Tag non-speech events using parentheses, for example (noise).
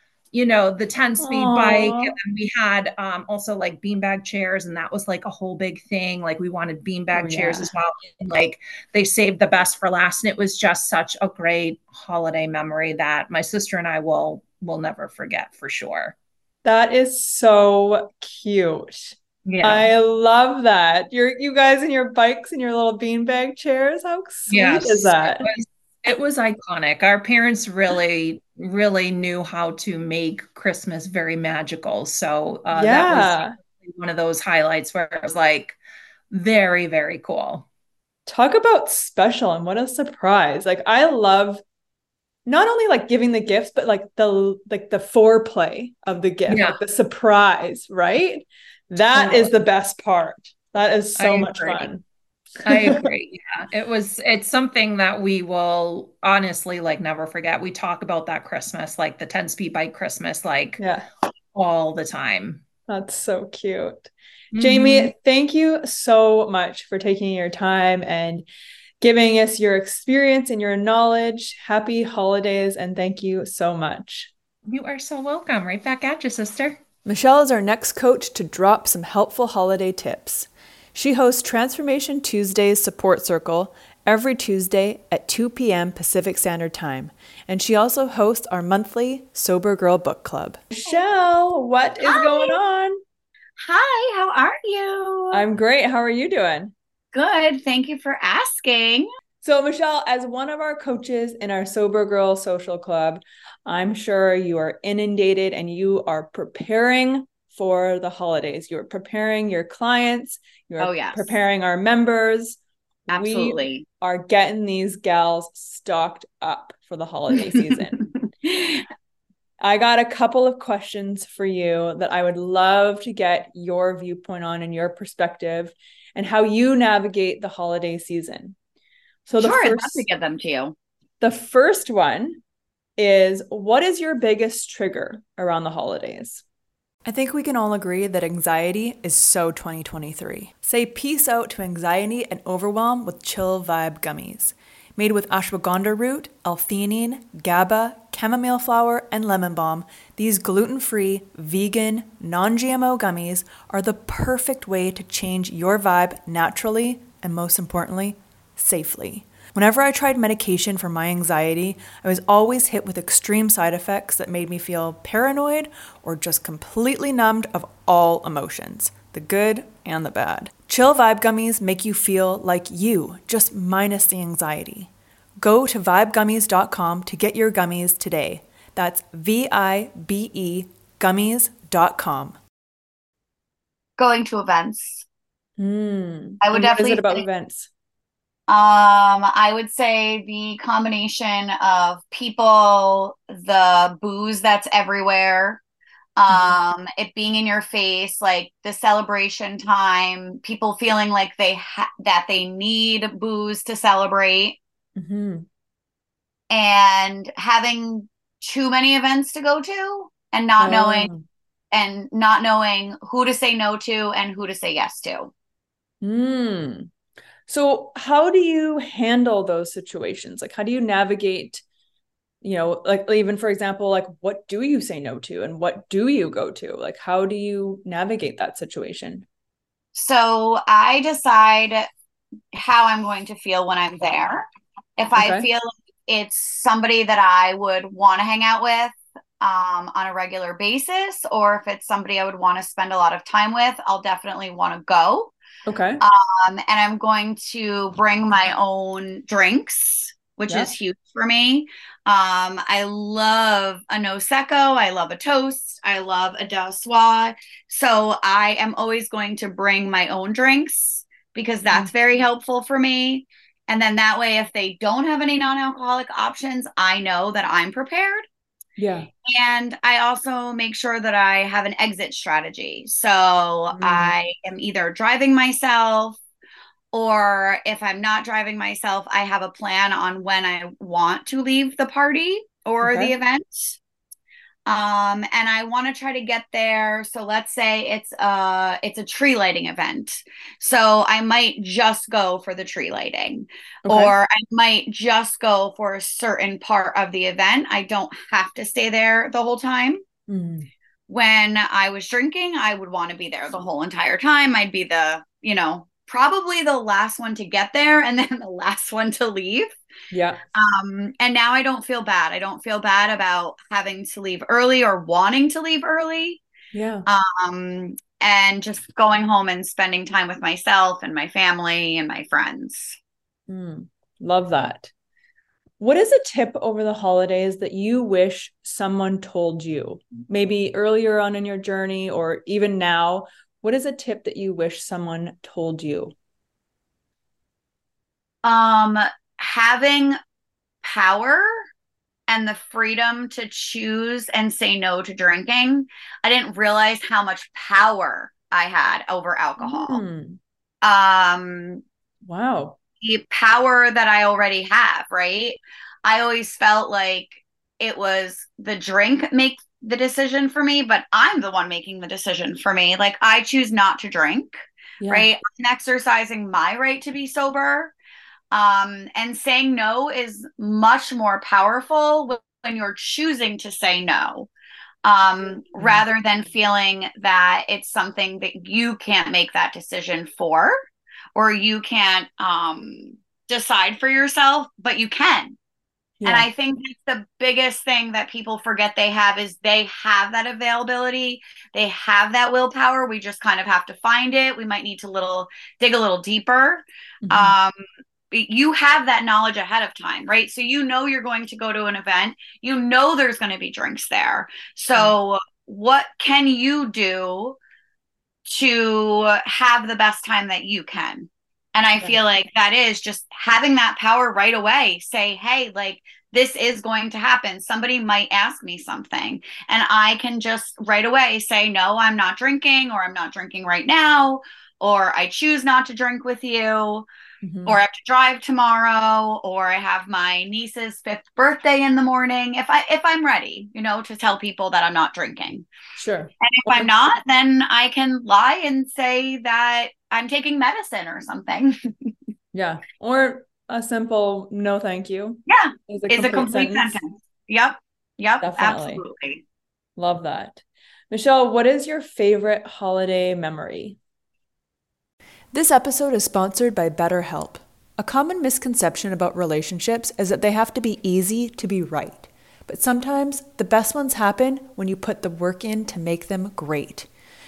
you know, the 10 speed Aww. bike. And then we had um, also like beanbag chairs, and that was like a whole big thing. Like we wanted beanbag oh, chairs yeah. as well. And, like they saved the best for last. And it was just such a great holiday memory that my sister and I will will never forget for sure. That is so cute. Yeah. I love that. You're you guys and your bikes and your little beanbag chairs. How sweet yes, is that? It was, it was iconic. Our parents really really knew how to make Christmas very magical. So uh, yeah. that was one of those highlights where it was like very, very cool. Talk about special and what a surprise. Like I love not only like giving the gifts, but like the like the foreplay of the gift, yeah. like the surprise, right? That totally. is the best part. That is so much fun. I agree. Yeah. It was it's something that we will honestly like never forget. We talk about that Christmas, like the 10 speed bike Christmas, like yeah, all the time. That's so cute. Mm-hmm. Jamie, thank you so much for taking your time and giving us your experience and your knowledge. Happy holidays and thank you so much. You are so welcome. Right back at you, sister. Michelle is our next coach to drop some helpful holiday tips. She hosts Transformation Tuesdays Support Circle every Tuesday at 2 p.m. Pacific Standard Time. And she also hosts our monthly Sober Girl Book Club. Michelle, what is Hi. going on? Hi, how are you? I'm great. How are you doing? Good. Thank you for asking. So, Michelle, as one of our coaches in our Sober Girl Social Club, I'm sure you are inundated and you are preparing for the holidays. You're preparing your clients, you're oh, yes. preparing our members. Absolutely. We are getting these gals stocked up for the holiday season. (laughs) I got a couple of questions for you that I would love to get your viewpoint on and your perspective and how you navigate the holiday season. So the sure, first, I'd love to give them to you. The first one is what is your biggest trigger around the holidays? I think we can all agree that anxiety is so 2023. Say peace out to anxiety and overwhelm with Chill Vibe gummies. Made with ashwagandha root, L-theanine, GABA, chamomile flower, and lemon balm, these gluten free, vegan, non GMO gummies are the perfect way to change your vibe naturally and, most importantly, safely. Whenever I tried medication for my anxiety, I was always hit with extreme side effects that made me feel paranoid or just completely numbed of all emotions the good and the bad. Chill Vibe Gummies make you feel like you, just minus the anxiety. Go to vibegummies.com to get your gummies today. That's V I B E gummies.com. Going to events. Mm. I would and definitely. What is it about events? Um, I would say the combination of people, the booze that's everywhere, mm-hmm. um, it being in your face, like the celebration time, people feeling like they ha- that they need booze to celebrate, mm-hmm. and having too many events to go to, and not oh. knowing, and not knowing who to say no to and who to say yes to. Hmm. So, how do you handle those situations? Like, how do you navigate? You know, like even for example, like what do you say no to and what do you go to? Like, how do you navigate that situation? So, I decide how I'm going to feel when I'm there. If okay. I feel it's somebody that I would want to hang out with um, on a regular basis, or if it's somebody I would want to spend a lot of time with, I'll definitely want to go. Okay. Um, and I'm going to bring my own drinks, which is huge for me. Um, I love a Prosecco. I love a toast. I love a Dausois. So I am always going to bring my own drinks because mm-hmm. that's mm-hmm. very helpful for me. And then that way, if they don't have any non alcoholic options, I know that I'm prepared. Yeah. And I also make sure that I have an exit strategy. So mm. I am either driving myself or if I'm not driving myself, I have a plan on when I want to leave the party or okay. the event um and i want to try to get there so let's say it's a it's a tree lighting event. So i might just go for the tree lighting okay. or i might just go for a certain part of the event. I don't have to stay there the whole time. Mm. when i was drinking i would want to be there the whole entire time. I'd be the you know probably the last one to get there and (laughs) then the last one to leave yeah. Um, and now I don't feel bad. I don't feel bad about having to leave early or wanting to leave early. Yeah. Um, and just going home and spending time with myself and my family and my friends. Mm, love that. What is a tip over the holidays that you wish someone told you? Maybe earlier on in your journey or even now, what is a tip that you wish someone told you? Um having power and the freedom to choose and say no to drinking, I didn't realize how much power I had over alcohol. Mm. Um wow. The power that I already have, right? I always felt like it was the drink make the decision for me, but I'm the one making the decision for me. Like I choose not to drink, yeah. right? I'm exercising my right to be sober. Um, and saying no is much more powerful when you're choosing to say no um, mm-hmm. rather than feeling that it's something that you can't make that decision for or you can't um, decide for yourself, but you can. Yeah. And I think that's the biggest thing that people forget they have is they have that availability. They have that willpower. We just kind of have to find it. We might need to little dig a little deeper. Mm-hmm. Um, you have that knowledge ahead of time, right? So you know you're going to go to an event, you know there's going to be drinks there. So mm-hmm. what can you do to have the best time that you can? And I feel like that is just having that power right away. Say, hey, like this is going to happen. Somebody might ask me something, and I can just right away say, no, I'm not drinking, or I'm not drinking right now, or I choose not to drink with you. Mm-hmm. or I have to drive tomorrow, or I have my niece's fifth birthday in the morning. If I if I'm ready, you know, to tell people that I'm not drinking. Sure. And if okay. I'm not, then I can lie and say that I'm taking medicine or something. (laughs) yeah. Or a simple no thank you. Yeah. Is a complete, a complete sentence. sentence. Yep. Yep. Definitely. Absolutely. Love that. Michelle, what is your favorite holiday memory? This episode is sponsored by BetterHelp. A common misconception about relationships is that they have to be easy to be right. But sometimes the best ones happen when you put the work in to make them great.